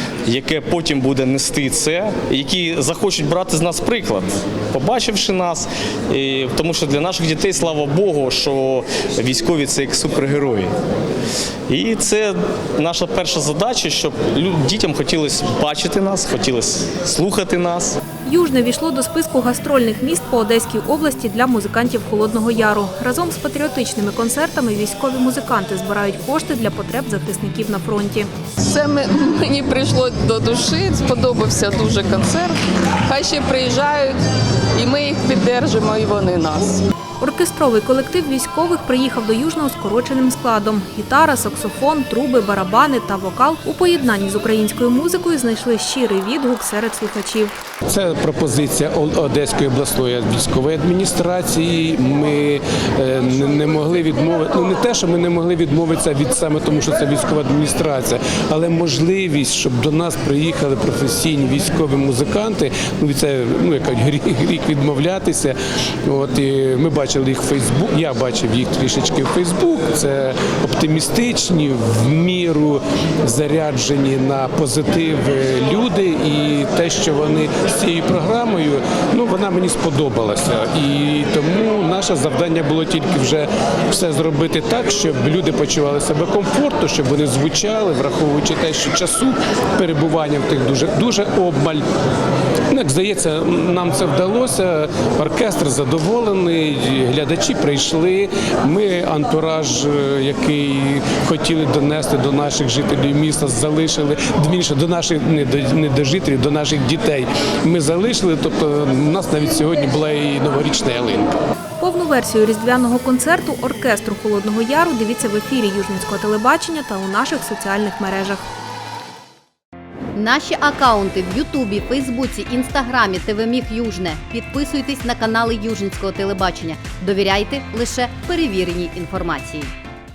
яке потім буде нести це, які захочуть брати з нас приклад, побачивши нас. І, тому що для наших дітей, слава Богу, що військові це як супергерої. І це наша перша задача, щоб дітям хотілося бачити нас, хотілося слухати нас. Южне війшло до списку гастрольних міст по Одеській області для музикантів Холодного Яру. Разом з патріотичними концертами військові музиканти збирають кошти для потреб захисників на фронті. Це мені прийшло до душі, сподобався дуже концерт. Хай ще приїжджають, і ми їх піддержимо, і вони нас. Оркестровий колектив військових приїхав до Южного скороченим складом. Гітара, саксофон, труби, барабани та вокал у поєднанні з українською музикою знайшли щирий відгук серед слухачів. Це пропозиція Одеської обласної військової адміністрації. Ми е, не- могли відмовити. Ну не те, що ми не могли відмовитися від саме тому, що це військова адміністрація, але можливість, щоб до нас приїхали професійні військові музиканти. Ну це ну яка гріх відмовлятися. От і ми бачили їх в Фейсбук. Я бачив їх трішечки в Фейсбук. Це оптимістичні, в міру заряджені на позитив люди, і те, що вони з цією програмою, ну вона мені сподобалася. І тому наше завдання було тільки вже все зробити так, щоб люди почували себе комфортно, щоб вони звучали, враховуючи те, що часу перебування в тих дуже дуже обмаль. Як здається, нам це вдалося. Оркестр задоволений, глядачі прийшли. Ми антураж, е, який хотіли донести до наших жителів міста, залишили більше до наших не до не до жителів, до наших дітей. Ми залишили. Тобто, у нас навіть сьогодні була і новорічна ялинка. Повну версію різдвяного концерту оркестру Холодного Яру дивіться в ефірі Южницького телебачення та у наших соціальних мережах. Наші акаунти в Ютубі, Фейсбуці, Інстаграмі, ТВ Южне. Підписуйтесь на канали Южницького телебачення. Довіряйте лише перевіреній інформації.